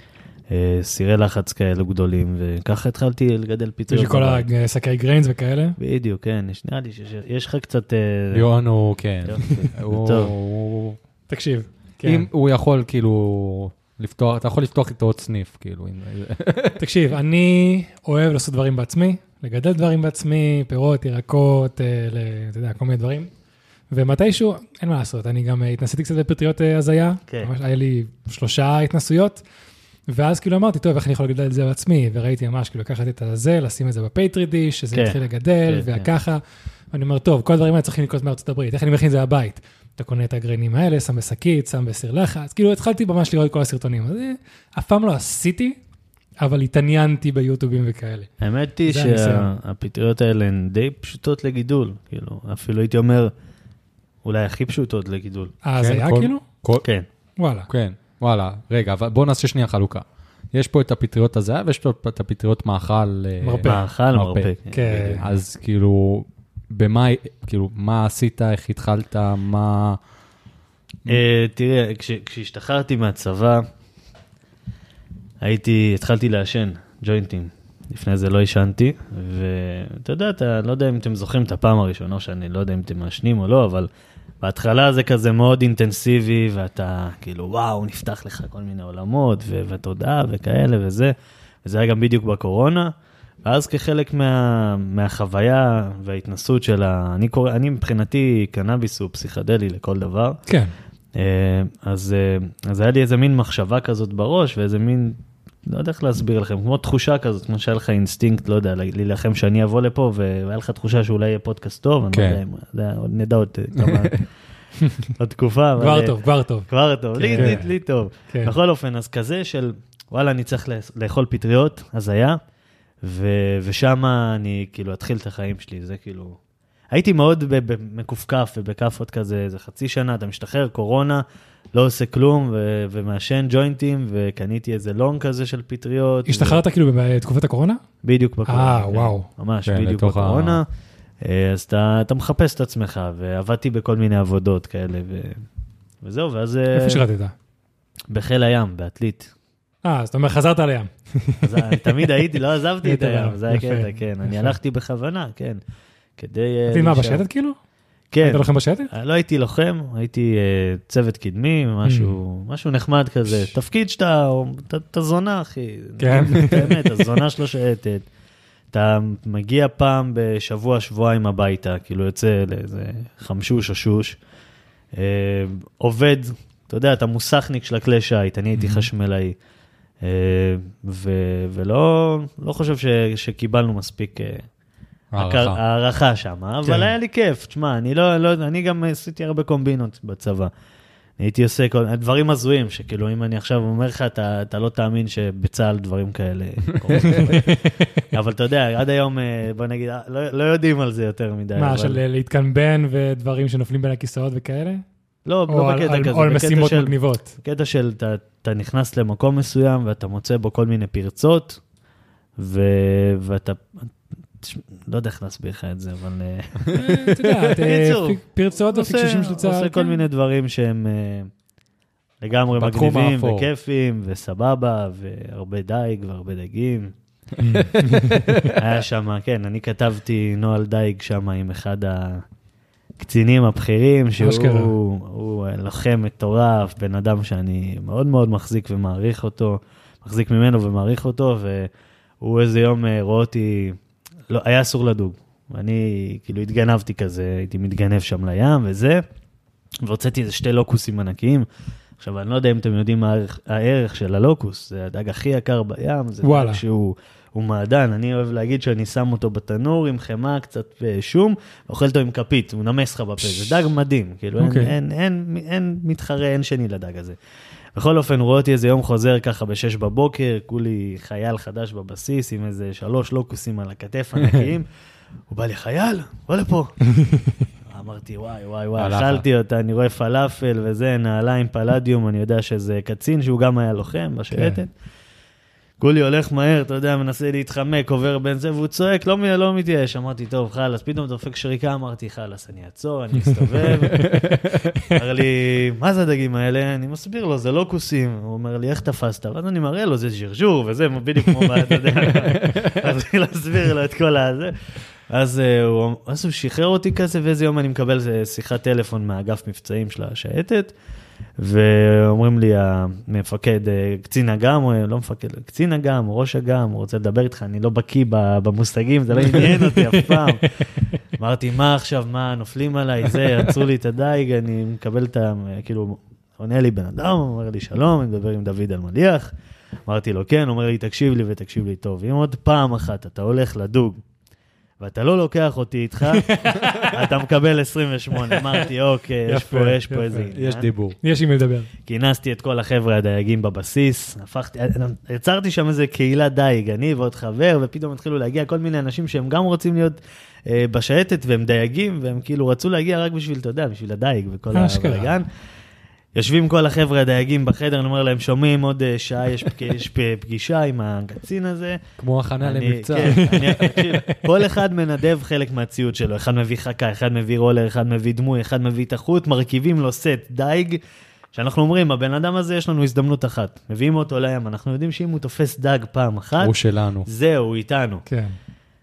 אה, סירי לחץ כאלו גדולים, וככה התחלתי לגדל פטריות. בשביל כל בבית. השקי גריינס וכאלה? בדיוק, כן, יש- נראה לי שיש לך קצת... אה, ליאון הוא, כן. הוא- תקשיב. כן. אם הוא יכול, כאילו, לפתוח, אתה יכול לפתוח איתו עוד סניף, כאילו. אם- תקשיב, אני אוהב לעשות דברים בעצמי, לגדל דברים בעצמי, פירות, ירקות, אתה יודע, כל מיני דברים. ומתישהו, אין מה לעשות, אני גם אה, התנסיתי קצת בפטריות אה, הזיה, כן. ממש היה לי שלושה התנסויות, ואז כאילו אמרתי, טוב, איך אני יכול לגדל את זה בעצמי? וראיתי ממש, כאילו, לקחת את הזה, לשים את זה בפייטרי דיש, שזה כן. יתחיל לגדל, כן, וככה. ואני אומר, טוב, כל הדברים האלה צריכים לקרות מארצות הברית, איך אני מכין את זה בבית? אתה קונה את הגרעינים האלה, שם בשקית, שם בסיר לחץ, כאילו התחלתי ממש לראות את כל הסרטונים. אז אה, אף פעם לא עשיתי, אבל התעניינתי ביוטיובים וכאלה. האמת היא. שהפטריות האלה הן די פשוטות לגידול, כאילו, אפילו הייתי אומר, אולי הכי פשוטות לגידול. אה, זה כן, היה כל- כאילו? כל- כן, וואלה. כן, וואלה, רגע, אבל בוא נעשה שנייה חלוקה. יש פה את הפטריות הזהב ויש פה את הפטריות מאכל. אה, מרפא. מאכל, מרפא. מרפא. כן. אז כאילו, במה, כאילו, מה עשית, איך התחלת, מה... אה, תראה, כש- כשהשתחררתי מהצבא, הייתי, התחלתי לעשן ג'וינטים. לפני זה לא עישנתי, ואתה יודע, אתה, לא יודע אם אתם זוכרים את הפעם הראשונה, או שאני לא יודע אם אתם מעשנים או לא, אבל בהתחלה זה כזה מאוד אינטנסיבי, ואתה כאילו, וואו, נפתח לך כל מיני עולמות, ו- ותודה, וכאלה וזה, וזה היה גם בדיוק בקורונה. ואז כחלק מה, מהחוויה וההתנסות של ה... אני קורא, אני מבחינתי, קנאביס הוא פסיכדלי לכל דבר. כן. אה, אז, אה, אז היה לי איזה מין מחשבה כזאת בראש, ואיזה מין, לא יודע איך להסביר לכם, כמו תחושה כזאת, כמו שהיה לך אינסטינקט, לא יודע, להילחם שאני אבוא לפה, והיה לך תחושה שאולי יהיה פודקאסט טוב, אני לא כן. יודע, אם- עוד נדע עוד אה, כמה, עוד תקופה. אבל, כבר אה, טוב, כבר טוב. כבר טוב, לי, כן. לי, לי טוב. כן. בכל אופן, אז כזה של, וואלה, אני צריך לאכול פטריות, הזיה, ו- ושם אני כאילו אתחיל את החיים שלי, זה כאילו... הייתי מאוד מכופכף ובכאפות כזה, איזה חצי שנה, אתה משתחרר, קורונה, לא עושה כלום, ו- ומעשן ג'וינטים, וקניתי איזה לונג כזה של פטריות. השתחררת כאילו בתקופת הקורונה? ו- בדיוק בקורונה. אה, כן. וואו. ממש, כן, בדיוק לתוך ה- בקורונה. אה, אז אתה, אתה מחפש את עצמך, ועבדתי בכל מיני עבודות כאלה, ו... וזהו, ואז... אה, איפה שירתת? בחיל הים, בעתלית. אה, אז אתה אומר, חזרת לים. אז תמיד הייתי, לא עזבתי את הים, זה היה קטע, כן. אני. הלכתי בכוונה, כן. כדי... אה, תגיד מה. בשייטת כאילו? כן. היית לוחם בשייטת? אה, לא הייתי לוחם, הייתי אה, צוות קדמי, משהו, Mm. משהו נחמד כזה. תפקיד שאתה, אתה- זונה, אחי. כן. באמת, הזונה שלו שייטת. אתה מגיע פעם בשבוע, שבועיים הביתה, כאילו יוצא לאיזה חמשוש או שוש, אה, עובד, אתה יודע, אתה מוסכניק של הכלי שיט, אני הייתי Mhm. חשמלאי. אה, ו- ולא לא חושב ש- שקיבלנו מספיק הכר- הערכה. הערכה שם, אבל כן. היה לי כיף. תשמע, אני לא, לא, אני גם עשיתי הרבה קומבינות בצבא. הייתי עושה כל, דברים הזויים, שכאילו אם אני עכשיו אומר לך, אתה, אתה לא תאמין שבצה"ל דברים כאלה קורים. אבל אתה יודע, עד היום, אה, בוא נגיד, אה, לא, לא יודעים על זה יותר מדי. מה, אבל... של אה, להתקנבן ודברים שנופלים בין הכיסאות וכאלה? לא, לא על- בקטע על- כזה, או על משימות של, מגניבות. בקטע של אתה, אתה נכנס למקום מסוים ואתה מוצא בו כל מיני פרצות, ו, ואתה, לא יודע איך להסביר לך את זה, אבל... אה, אה, אתה יודע, פרצות ופיקשושים של צה"ל. עושה כל כן. מיני דברים שהם אה, לגמרי מגניבים. וכיפים וסבבה, והרבה דייג והרבה דגים. היה שם, כן, אני כתבתי נוהל דייג שם עם אחד הקצינים הבכירים, שהוא לוחם מטורף, בן אדם שאני מאוד מאוד מחזיק ומעריך אותו. מחזיק ממנו ומעריך אותו, והוא איזה יום אה, רואה אותי, לא, היה אסור לדוג. אני כאילו התגנבתי כזה, הייתי מתגנב שם לים וזה, והוצאתי איזה שתי לוקוסים ענקיים. עכשיו, אני לא יודע אם אתם יודעים מה הערך, הערך של הלוקוס, זה הדג הכי יקר בים, זה וואלה. דג שהוא הוא מעדן, אני אוהב להגיד שאני שם אותו בתנור עם חמאה, קצת אה, שום, אוכל אותו עם כפית, הוא נמס לך בפה, זה דג מדהים, כאילו אין, אוקיי. אין, אין, אין, אין מתחרה, אין שני לדג הזה. בכל אופן, רואה אותי איזה יום חוזר ככה בשש בבוקר, כולי חייל חדש בבסיס עם איזה שלוש לוקוסים על הכתף ענקיים. הוא בא לי, חייל, בוא לפה. אמרתי, וואי, וואי, וואי. אכלתי אותה, אני רואה פלאפל וזה, נעליים פלדיום, אני יודע שזה קצין שהוא גם היה לוחם בשייטת. כולי הולך מהר, אתה יודע, מנסה להתחמק, עובר בין זה, והוא צועק, לא, לא מתייאש. אמרתי, טוב, חלאס, פתאום דופק שריקה, אמרתי, חלאס, אני אעצור, אני אסתובב. אומר לי, מה זה הדגים האלה? אני מסביר לו, זה לוקוסים. הוא אומר לי, איך תפסת? ואז אני מראה לו, זה ז'רז'ור, וזה בדיוק כמו, ב- אתה יודע, מתחיל להסביר לו את כל הזה. אז אה, הוא, אז הוא שחרר אותי כזה, ואיזה יום אני מקבל אה, שיחת טלפון מהאגף מבצעים של השייטת, ואומרים לי, המפקד, אה, קצין אג"ם, או לא מפקד, קצין אג"ם, ראש אג"ם, רוצה לדבר איתך, אני לא בקיא במושגים, זה לא עניין אותי אף פעם. אמרתי, מה עכשיו, מה, נופלים עליי, זה, עצרו לי את הדייג, אני מקבל את ה... כאילו, עונה לי בן אדם, אומר לי, שלום, אני מדבר עם דוד אלמליח. אמרתי לו, כן, אומר לי, תקשיב לי ותקשיב לי טוב. אם עוד פעם אחת אתה הולך לדוג, ואתה לא לוקח אותי איתך, אתה מקבל 28. אמרתי, אוקיי, יש פה, יש פה. איזה. יש דיבור. יש עם מי לדבר. כינסתי את כל החבר'ה הדייגים בבסיס, הפכתי, יצרתי שם איזה קהילת דייג, אני ועוד חבר, ופתאום התחילו להגיע כל מיני אנשים שהם גם רוצים להיות אה, בשייטת, והם דייגים, והם כאילו רצו להגיע רק בשביל, אתה יודע, בשביל הדייג וכל אשכרה. יושבים כל החבר'ה הדייגים בחדר, אני אומר להם, שומעים עוד אה, שעה, יש, יש פגישה עם הקצין הזה. כמו הכנה למבצע. כן, אני- תקשיב, כל אחד מנדב חלק מהציוד שלו, אחד מביא חכה, אחד מביא רולר, אחד מביא דמוי, אחד מביא את החוט, מרכיבים לו סט דייג, שאנחנו אומרים, הבן אדם הזה יש לנו הזדמנות אחת, מביאים אותו לים, אנחנו יודעים שאם הוא תופס דג פעם אחת, הוא שלנו. זהו, הוא איתנו. כן.